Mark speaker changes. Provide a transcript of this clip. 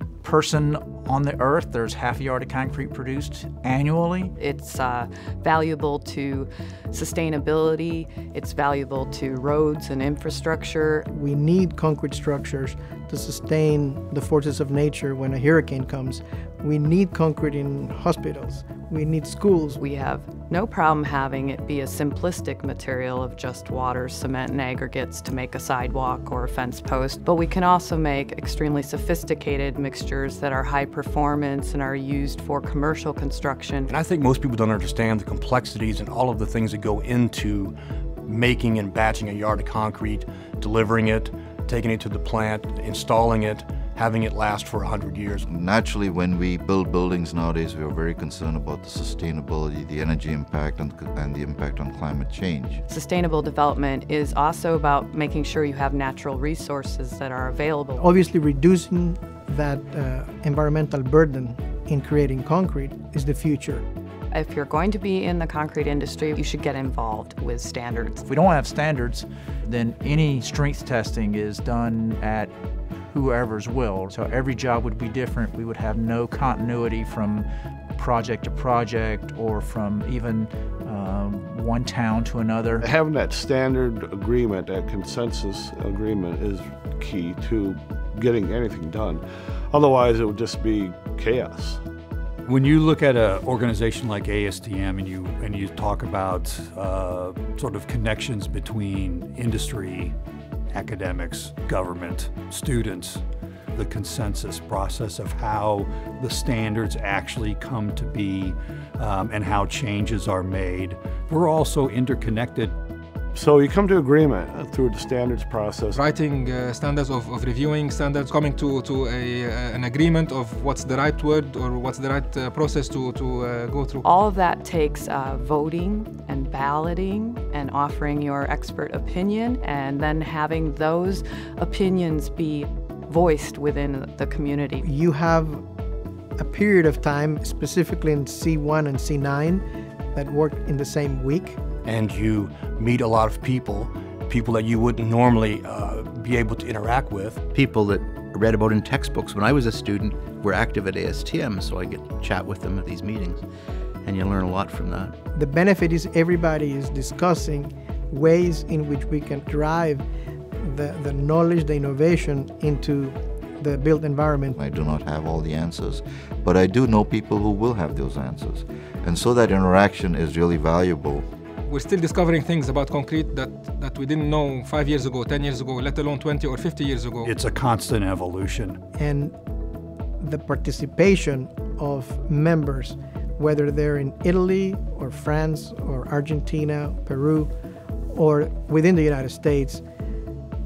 Speaker 1: person on the earth, there's half a yard of concrete produced annually.
Speaker 2: It's uh, valuable to sustainability, it's valuable to roads and infrastructure.
Speaker 3: We need concrete structures to sustain the forces of nature when a hurricane comes. We need concrete in hospitals. We need schools.
Speaker 2: We have no problem having it be a simplistic material of just water, cement, and aggregates to make a sidewalk or a fence post, but we can also make extremely sophisticated mixtures that are high performance and are used for commercial construction.
Speaker 4: And I think most people don't understand the complexities and all of the things that go into making and batching a yard of concrete, delivering it, taking it to the plant, installing it, having it last for 100 years.
Speaker 5: Naturally, when we build buildings nowadays, we are very concerned about the sustainability, the energy impact, and, and the impact on climate change.
Speaker 2: Sustainable development is also about making sure you have natural resources that are available.
Speaker 3: Obviously, reducing that uh, environmental burden in creating concrete is the future.
Speaker 2: If you're going to be in the concrete industry, you should get involved with standards.
Speaker 1: If we don't have standards, then any strength testing is done at whoever's will. So every job would be different. We would have no continuity from project to project or from even um, one town to another.
Speaker 6: Having that standard agreement, that consensus agreement is key to getting anything done. Otherwise, it would just be chaos.
Speaker 7: When you look at an organization like ASTM and you and you talk about uh, sort of connections between industry academics, government, students, the consensus process of how the standards actually come to be um, and how changes are made. We're also interconnected.
Speaker 6: So you come to agreement through the standards process.
Speaker 8: Writing uh, standards of, of, reviewing standards, coming to, to a, uh, an agreement of what's the right word or what's the right uh, process to, to uh, go through.
Speaker 2: All of that takes uh, voting and balloting and offering your expert opinion and then having those opinions be voiced within the community.
Speaker 3: You have a period of time, specifically in C1 and C9, that work in the same week
Speaker 4: and you meet a lot of people, people that you wouldn't normally uh, be able to interact with.
Speaker 9: People that read about in textbooks. When I was a student, were active at ASTM, so I get to chat with them at these meetings, and you learn a lot from that.
Speaker 3: The benefit is everybody is discussing ways in which we can drive the, the knowledge, the innovation into the built environment.
Speaker 5: I do not have all the answers, but I do know people who will have those answers. And so that interaction is really valuable.
Speaker 8: We're still discovering things about concrete that, that we didn't know five years ago, 10 years ago, let alone 20 or 50 years ago.
Speaker 7: It's a constant evolution.
Speaker 3: And the participation of members, whether they're in Italy or France or Argentina, Peru, or within the United States,